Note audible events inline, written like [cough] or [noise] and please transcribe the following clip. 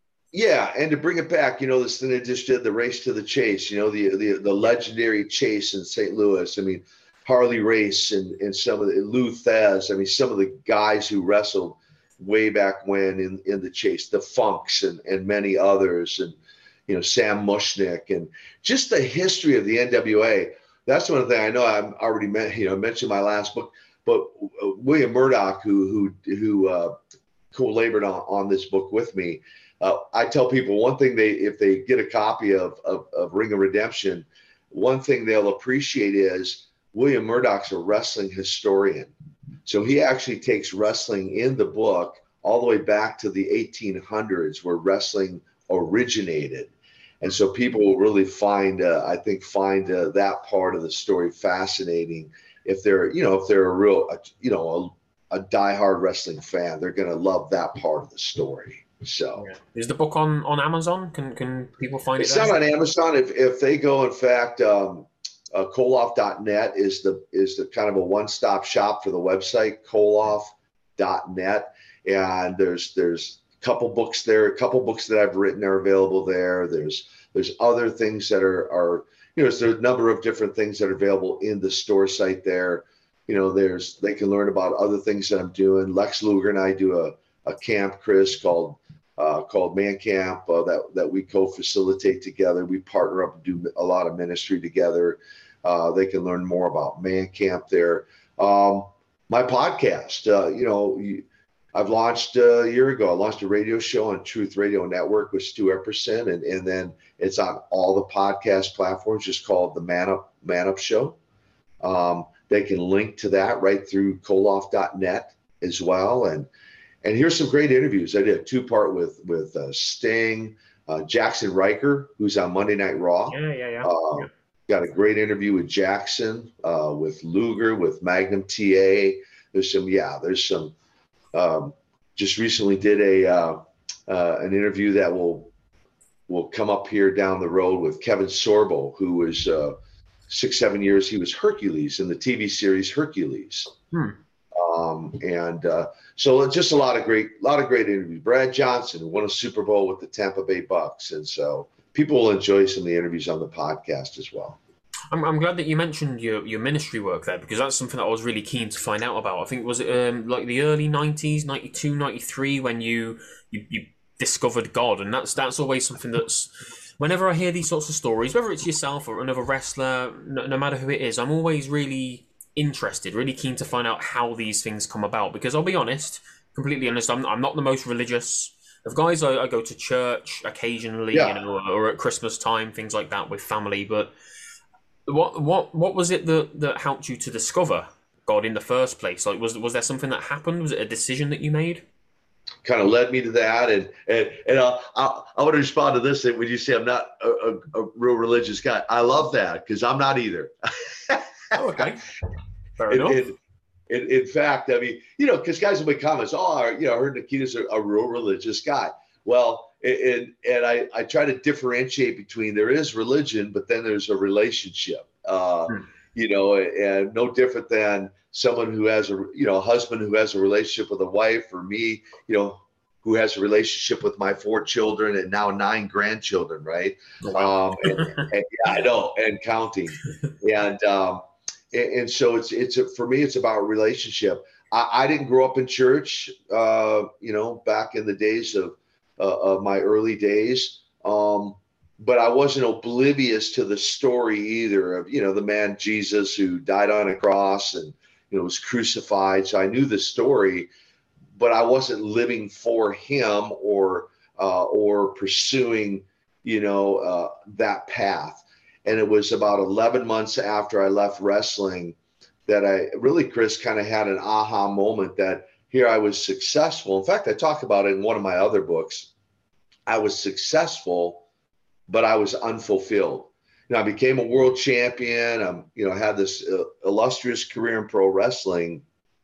Yeah, and to bring it back, you know, this thing they just did the race to the chase, you know, the the, the legendary chase in St. Louis. I mean, Harley Race and, and some of the Lou Thesz, I mean, some of the guys who wrestled way back when in, in the chase, the Funks and, and many others, and you know, Sam Muchnick, and just the history of the NWA. That's one thing I know I'm already met, you know, mentioned my last book, but William Murdoch, who who who uh, co-labored on, on this book with me. Uh, I tell people one thing they if they get a copy of, of, of Ring of Redemption, one thing they'll appreciate is William Murdoch's a wrestling historian. So he actually takes wrestling in the book all the way back to the 1800s where wrestling originated. And so people will really find, uh, I think, find uh, that part of the story fascinating if they're, you know, if they're a real, you know, a diehard wrestling fan, they're going to love that part of the story. So, yeah. is the book on on Amazon? Can can people find it's it? It's not on Amazon. If if they go, in fact, um, uh, Koloff.net is the is the kind of a one stop shop for the website Koloff.net, and there's there's a couple books there. A couple books that I've written are available there. There's there's other things that are are you know there's a number of different things that are available in the store site there you know, there's they can learn about other things that I'm doing. Lex Luger and I do a, a camp, Chris, called uh, called Man Camp uh, that that we co-facilitate together. We partner up and do a lot of ministry together. Uh, they can learn more about Man Camp there. Um, my podcast, uh, you know, I've launched uh, a year ago. I launched a radio show on Truth Radio Network with Stu Epperson, and and then it's on all the podcast platforms, just called the Man Up Man Up Show. Um, they can link to that right through koloff.net as well. And and here's some great interviews. I did a two part with with uh, Sting, uh, Jaxson Ryker, who's on Monday Night Raw. Yeah, yeah, yeah. Uh, yeah. Got a great interview with Jaxson, uh, with Luger, with Magnum TA. There's some, yeah, there's some. Um, just recently did a uh, uh, an interview that will will come up here down the road with Kevin Sorbo, who was six, seven years, he was Hercules in the TV series Hercules. Hmm. Um, and uh, so just a lot of great, lot of great interviews. Brad Johnson won a Super Bowl with the Tampa Bay Bucks, and so people will enjoy some of the interviews on the podcast as well. I'm, I'm glad that you mentioned your, your ministry work there because that's something that I was really keen to find out about. I think was it um, like the early 90s, 92, 93 when you, you you discovered God, and that's that's always something that's whenever I hear these sorts of stories, whether it's yourself or another wrestler, no, no matter who it is, I'm always really interested, really keen to find out how these things come about. Because I'll be honest, completely honest, I'm, I'm not the most religious of guys. I, I go to church occasionally, yeah. you know, or at Christmas time, things like that with family. But what what what was it that that helped you to discover God in the first place? Like, was was there something that happened? Was it a decision that you made? kind of led me to that. And and and uh, I I want to respond to this when you say I'm not a, a, a real religious guy. I love that because I'm not either. [laughs] oh, okay. Fair enough. in, in, fact, I mean, you know, because guys will make comments, oh, you know, I heard Nikita's a, a real religious guy. Well, and and I, I try to differentiate between there is religion, but then there's a relationship. Uh, hmm. You know, and no different than someone who has a you know a husband who has a relationship with a wife or me you know who has a relationship with my four children and now nine grandchildren right um, and, and, yeah i know and counting [laughs] and um, and, and, so it's it's a, for me it's about relationship I, I didn't grow up in church uh, you know back in the days of uh, of my early days um, but I wasn't oblivious to the story either of you know the man Jesus who died on a cross and you know, was crucified. So I knew the story, but I wasn't living for him or uh, or pursuing, you know, uh, that path. And it was about 11 months after I left wrestling that I really, Chris, kind of had an aha moment that here I was successful. In fact, I talk about it in one of my other books. I was successful, but I was unfulfilled you know, I became a world champion. I'm, you know, had this uh, illustrious career in pro wrestling,